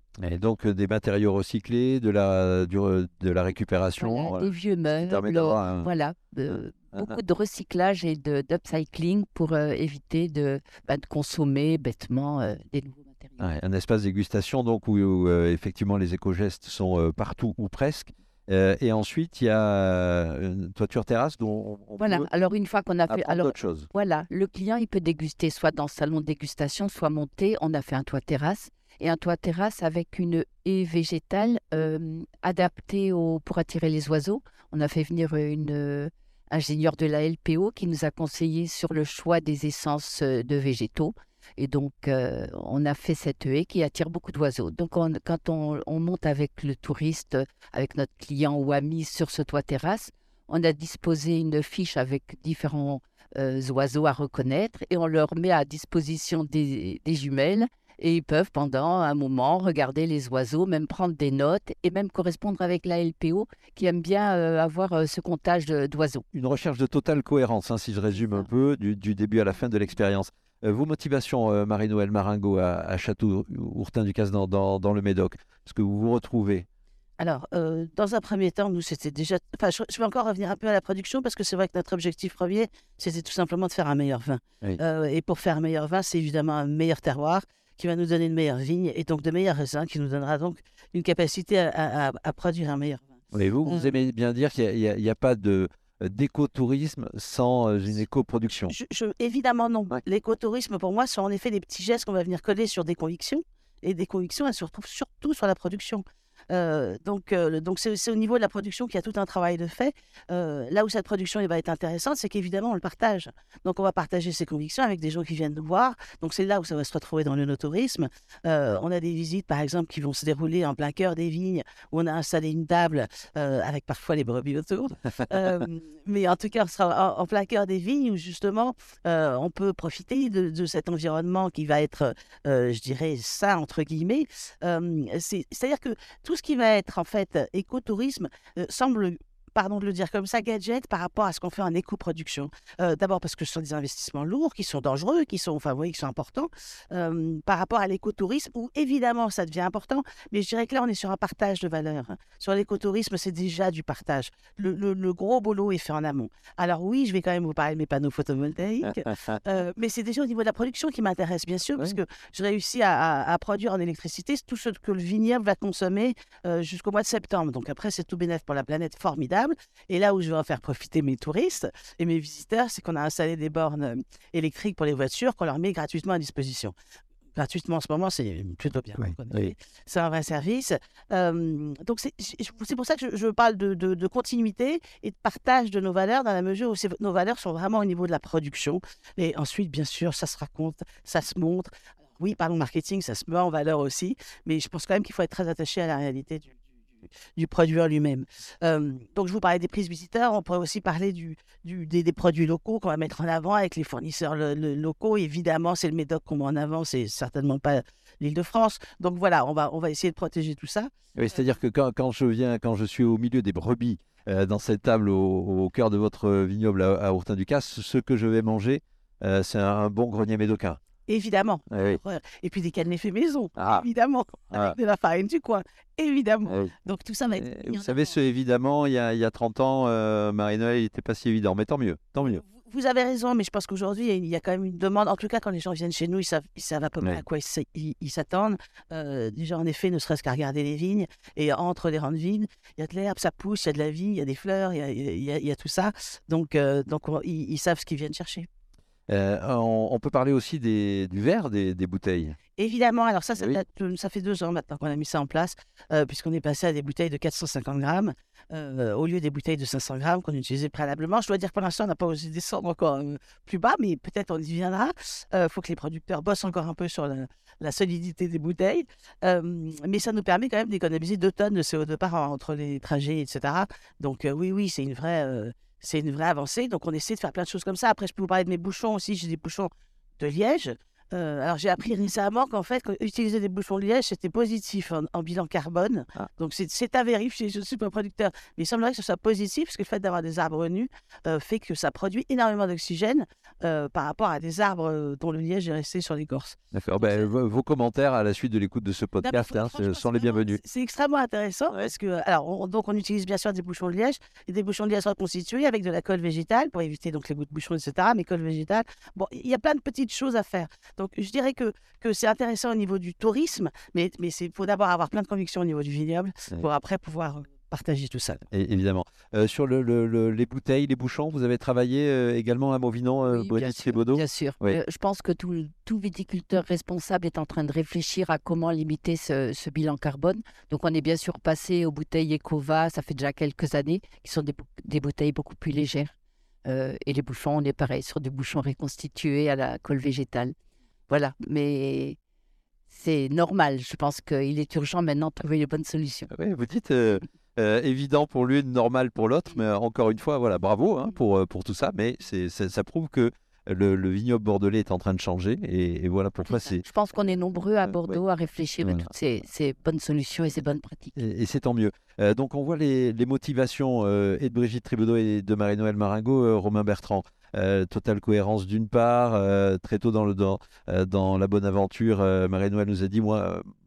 Et donc euh, des matériaux recyclés, de la, du de la récupération. Voilà, voilà. Des vieux meubles. un- Voilà, euh, un- beaucoup de recyclage et d'upcycling pour euh, éviter de, bah, de consommer bêtement euh, des nouveaux matériaux. Ouais, un espace dégustation donc où, où, euh, effectivement les éco-gestes sont partout ou presque. Euh, et ensuite, il y a une toiture terrasse dont on, Voilà, peut alors une fois qu'on a fait... Alors, choses. Voilà, le client, il peut déguster soit dans le salon de dégustation, soit monté. On a fait un toit terrasse et un toit terrasse avec une haie végétale euh, adaptée pour attirer les oiseaux. On a fait venir une euh, ingénieure de la LPO qui nous a conseillé sur le choix des essences euh, de végétaux. Et donc, on a fait cette haie qui attire beaucoup d'oiseaux. Donc, on- quand on, on monte avec le touriste, avec notre client ou ami sur ce toit terrasse, on a disposé une fiche avec différents oiseaux à reconnaître et on leur met à disposition des jumelles et ils peuvent pendant un moment regarder les oiseaux, même prendre des notes et même correspondre avec la LPO qui aime bien euh, avoir euh, ce comptage d'oiseaux. Une recherche de totale cohérence, hein, si je résume un ça. peu, du, du début à la fin de l'expérience. Euh, vos motivations, euh, Marie-Noël Maringo, à, à Château-Ourtin-du-Casse dans, dans, dans le Médoc, est-ce que vous vous retrouvez? Alors, euh, dans un premier temps, nous, c'était déjà. Enfin, je, je vais encore revenir un peu à la production parce que c'est vrai que notre objectif premier, c'était tout simplement de faire un meilleur vin. Oui. Euh, et pour faire un meilleur vin, c'est évidemment un meilleur terroir qui va nous donner une meilleure vigne et donc de meilleurs raisins qui nous donnera donc une capacité à, à- à- à produire un meilleur vin. Et vous, vous Euh. aimez bien dire qu'il n'y a, pas de euh, d'écotourisme sans euh, une éco-production. Je- je- évidemment, non. L'écotourisme, pour moi, sont en effet des petits gestes qu'on va venir coller sur des convictions. Et des convictions, elles se retrouvent surtout sur la production. Euh, donc, euh, donc c'est au niveau de la production qu'il y a tout un travail de fait. Euh, là où cette production elle va être intéressante, c'est qu'évidemment, on le partage. Donc, on va partager ses convictions avec des gens qui viennent nous voir. Donc, c'est là où ça va se retrouver dans le no-tourisme. On a des visites, par exemple, qui vont se dérouler en plein cœur des vignes, où on a installé une table avec parfois les brebis autour. Mais en tout cas, on sera en, en plein cœur des vignes où justement, on peut profiter de, de cet environnement qui va être, euh, je dirais, sain, entre guillemets. Euh, c'est- C'est-à-dire que tout ce qui va être, en fait, écotourisme euh, semble pardon de le dire comme ça, gadget par rapport à ce qu'on fait en éco-production. Euh, D'abord parce que ce sont des investissements lourds, qui sont dangereux, qui sont, enfin, voyez, qui sont importants, euh, par rapport à l'écotourisme, où évidemment ça devient important, mais je dirais que là, on est sur un partage de valeurs. hein. Sur l'écotourisme, c'est déjà du partage. Le, le- le gros boulot est fait en amont. Alors oui, je vais quand même vous parler de mes panneaux photovoltaïques, euh, mais c'est déjà au niveau de la production qui m'intéresse, bien sûr, parce que je réussis à, à- à produire en électricité tout ce que le vignoble va consommer jusqu'au mois de septembre. Donc après, c'est tout bénéf pour la planète, formidable. Et là où je vais en faire profiter mes touristes et mes visiteurs, c'est qu'on a installé des bornes euh, électriques pour les voitures qu'on leur met gratuitement à disposition. Gratuitement en ce moment, c'est plutôt bien. Oui. C'est un vrai service. Euh, donc c'est pour ça que je, je parle de, de- de continuité et de partage de nos valeurs dans la mesure où nos valeurs sont vraiment au niveau de la production. Et ensuite, bien sûr, ça se raconte, ça se montre. Oui, parlons marketing, ça se met en valeur aussi, mais je pense quand même qu'il faut être très attaché à la réalité du, du- du produit en lui-même. Euh, donc, je vous parlais des prises visiteurs. On pourrait aussi parler du, des, produits locaux qu'on va mettre en avant avec les fournisseurs locaux. Évidemment, c'est le Médoc qu'on met en avant, c'est certainement pas l'Île-de-France. Donc voilà, on va, on va essayer de protéger tout ça. Oui, c'est-à-dire que quand, je viens, quand je suis au milieu des brebis euh, dans cette table au, au cœur de votre vignoble à, à Ourtin-du-Casse, ce que je vais manger, euh, c'est un, un bon grenier médocain. Évidemment. Ah oui. Et puis des cannelés faits maison, Ah. évidemment. Ah. Avec de la farine du coin, évidemment. Ah oui. Donc tout ça va être. Euh, Vous savez, ce évidemment, il y a, il y a 30 ans, euh, Marie-Noël, il n'était pas si évident. Mais tant mieux, tant mieux. Vous- avez raison, mais je pense qu'aujourd'hui, il y a quand même une demande. En tout cas, quand les gens viennent chez nous, ils savent, ils savent à peu près à quoi ils s'attendent. Euh, déjà, en effet, ne serait-ce qu'à regarder les vignes. Et entre les rangs de vignes, il y a de l'herbe, ça pousse, il y a de la vie, il y a des fleurs, il y a, il y a- il y a tout ça. Donc, euh, donc on- ils, ils savent ce qu'ils viennent chercher. Euh, on, on peut parler aussi des, du verre des, des bouteilles. Évidemment, alors ça, ça, Oui. date de- ça fait deux ans maintenant qu'on a mis ça en place, euh, puisqu'on est passé à des bouteilles de 450 grammes euh, au lieu des bouteilles de 500 grammes qu'on utilisait préalablement. Je dois dire, pour l'instant, on n'a pas osé descendre encore euh, plus bas, mais peut-être on y viendra. Il faut que les producteurs bossent encore un peu sur la, la solidité des bouteilles. Euh, mais ça nous permet quand même d'économiser 2 tonnes de CO2 par an entre les trajets, etc. Donc euh, oui, oui, c'est une vraie... c'est une vraie avancée. Donc, on essaie de faire plein de choses comme ça. Après, je peux vous parler de mes bouchons aussi. J'ai des bouchons de liège. Euh, alors, j'ai appris récemment qu'en fait, quand- utiliser des bouchons de liège, c'était positif en, en bilan carbone. Ah. Donc, c'est- à vérifier. Je ne suis pas producteur. Mais il semblerait que ce soit positif parce que le fait d'avoir des arbres nus euh, fait que ça produit énormément d'oxygène euh, par rapport à des arbres dont le liège est resté sur l'écorce. D'accord. Ben, vos, commentaires à la suite de l'écoute de ce podcast hein, sont les bienvenus. C'est extrêmement intéressant parce que, alors, on, donc on utilise bien sûr des bouchons de liège et des bouchons de liège reconstitués avec de la colle végétale pour éviter donc les gouttes de bouchons, etc. Mais colle végétale, bon, il y a plein de petites choses à faire. Donc, je dirais que, que c'est intéressant au niveau du tourisme, mais mais c'est faut d'abord avoir plein de convictions au niveau du vignoble pour après pouvoir euh, partager tout ça. Et- évidemment. Euh, sur le, le- le- les bouteilles, les bouchons, vous avez travaillé euh, également à Movinon, euh, Oui, bien sûr, Bien sûr. Oui. Euh, je pense que tout, tout viticulteur responsable est en train de réfléchir à comment limiter ce, ce bilan carbone. Donc, on est bien sûr passé aux bouteilles Ecova, ça fait déjà quelques années, qui sont des, des bouteilles beaucoup plus légères. Euh, et les bouchons, on est pareil, sur des bouchons reconstitués à la colle végétale. Voilà. Mais c'est normal. Je pense qu'il est urgent maintenant de trouver les bonnes solutions. Oui, vous dites euh, euh, évident pour l'une, normal pour l'autre, mais encore une fois, voilà, bravo hein, pour, euh, pour tout ça, mais c'est, ça prouve que le, le vignoble bordelais est en train de changer, et, et voilà pourquoi C'est. Je pense qu'on est nombreux à Bordeaux à réfléchir à toutes ces, ces bonnes solutions et ces bonnes pratiques. Et, et c'est tant mieux. Euh, donc on voit les, les motivations euh, et de Brigitte Tribaudot et de Marie-Noël Maringo, euh, Romain Bertrand. Euh, totale cohérence d'une part, euh, très tôt dans, le, dans, euh, dans la bonne aventure, Marie-Noël nous a dit, moi,